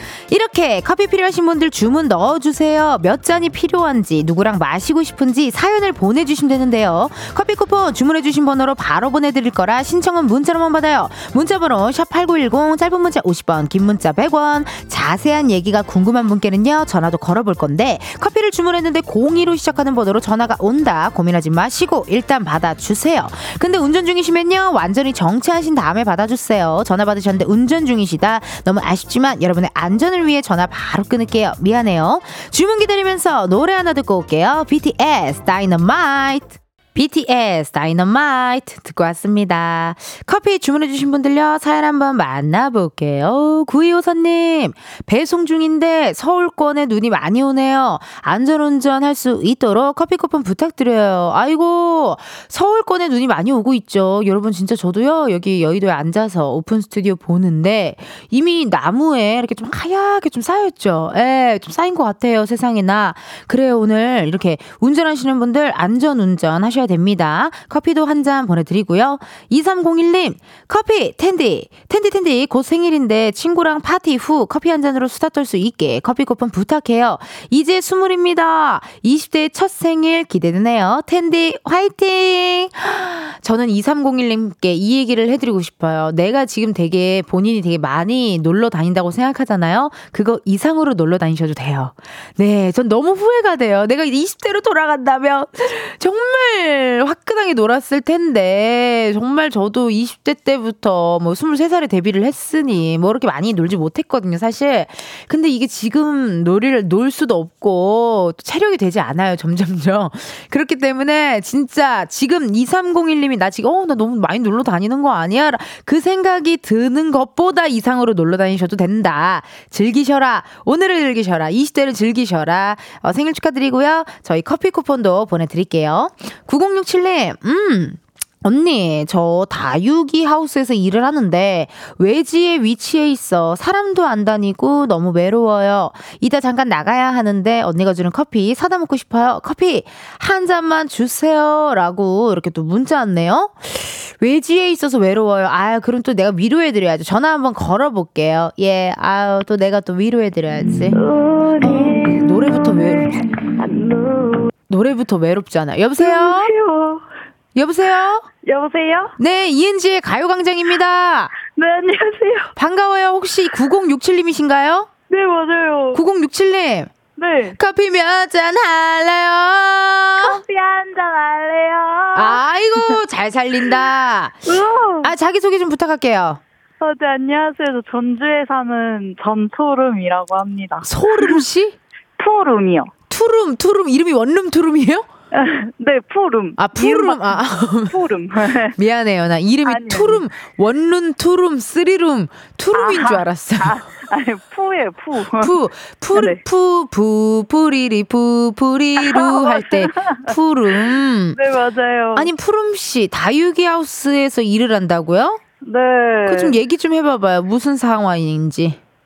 이렇게 커피 필요하신 분들 주문 넣어주세요. 몇 잔이 필요한지, 누구랑 마시고 싶은지 사연을 보내주시면 되는데요. 커피 쿠폰 주문해주신 번호로 바로 보내드릴 거라 신청은 문자로만 받아요. 문자번호 샵8910, 짧은 문자 50원, 긴 문자 100원. 자세한 얘기가 궁금한 분께는요, 전화도 걸어볼 건데, 커피를 주문했는데 02로 시작하는 번호로 전화가 온다. 고민하지 마시고, 일단 받아주세요. 근데 운전 중이시면요, 완전히 정체하신 다음에 받아주세요. 전화 받으셨는데 운전 중이시다. 너무 아쉽지만 여러분의 안전을 시간을 위해 전화 바로 끊을게요. 미안해요. 주문 기다리면서 노래 하나 듣고 올게요. BTS Dynamite. BTS 다이너마이트 듣고 왔습니다. 커피 주문해주신 분들요, 사연 한번 만나볼게요. 구이호사님, 배송 중인데 서울권에 눈이 많이 오네요. 안전운전 할 수 있도록 커피 쿠폰 부탁드려요. 아이고, 서울권에 눈이 많이 오고 있죠. 여러분, 진짜 저도요, 여기 여의도에 앉아서 오픈 스튜디오 보는데 이미 나무에 이렇게 좀 하얗게 좀 쌓였죠. 예, 좀 쌓인 것 같아요, 세상에나. 그래요, 오늘 이렇게 운전하시는 분들 안전운전 하셔야 주셔야 됩니다. 커피도 한 잔 보내드리고요. 2301님, 커피, 텐디, 텐디, 텐디, 곧 생일인데 친구랑 파티 후 커피 한 잔으로 수다 떨 수 있게 커피 쿠폰 부탁해요. 이제 스물입니다. 20대 첫 생일 기대되네요. 텐디, 화이팅! 저는 2301님께 이 얘기를 해드리고 싶어요. 내가 지금 되게 본인이 되게 많이 놀러 다닌다고 생각하잖아요. 그거 이상으로 놀러 다니셔도 돼요. 네, 전 너무 후회가 돼요. 내가 20대로 돌아간다면 정말 정말 화끈하게 놀았을 텐데 정말 저도 20대 때부터 뭐 23살에 데뷔를 했으니 뭐 이렇게 많이 놀지 못했거든요, 사실. 근데 이게 지금 놀이를 놀 수도 없고 또 체력이 되지 않아요, 점점점. 그렇기 때문에 진짜 지금 2301님이 나 지금 어, 나 너무 많이 놀러 다니는 거 아니야? 그 생각이 드는 것보다 이상으로 놀러 다니셔도 된다. 즐기셔라. 오늘을 즐기셔라. 20대를 즐기셔라. 어, 생일 축하드리고요. 저희 커피 쿠폰도 보내 드릴게요. 9067님, 음. 언니, 저 다육이 하우스에서 일을 하는데 외지에 위치해 있어. 사람도 안 다니고 너무 외로워요. 이따 잠깐 나가야 하는데 언니가 주는 커피 사다 먹고 싶어요. 커피 한 잔만 주세요. 라고 이렇게 또 문자 왔네요. 외지에 있어서 외로워요. 아, 그럼 또 내가 위로해 드려야죠. 전화 한번 걸어 볼게요. 예, 아유, 또 내가 또 위로해 드려야지. 어, 노래부터 외롭, 노래부터 외롭잖아. 여보세요? 여보세요? 여보세요? 네, 이은지의 가요광장입니다. 네, 안녕하세요. 반가워요. 혹시 9067님이신가요? 네, 맞아요. 9067님. 네. 커피 몇 잔 할래요? 커피 한 잔 할래요? 아이고, 잘 살린다. 아, 자기소개 좀 부탁할게요. 어, 네, 안녕하세요. 저 전주에 사는 전토름이라고 합니다. 소름씨? 푸름이요. 투룸, 투룸. 이름이 원룸 투룸이에요? 네, 푸름. 아, 푸름. 아, 푸름. 미안해요. 나 이름이 아니요. 투룸, 원룸, 투룸, 쓰리룸, 투룸인 줄 아하. 알았어. 아, 아니, 푸예요, 푸. 푸, 푸, 네. 푸, 푸, 푸리리, 푸, 푸리루 할때 푸름. 네, 맞아요. 아니, 푸름 씨, 다육이 하우스에서 일을 한다고요? 네. 그 좀 얘기 좀 해봐봐요. 무슨 상황인지.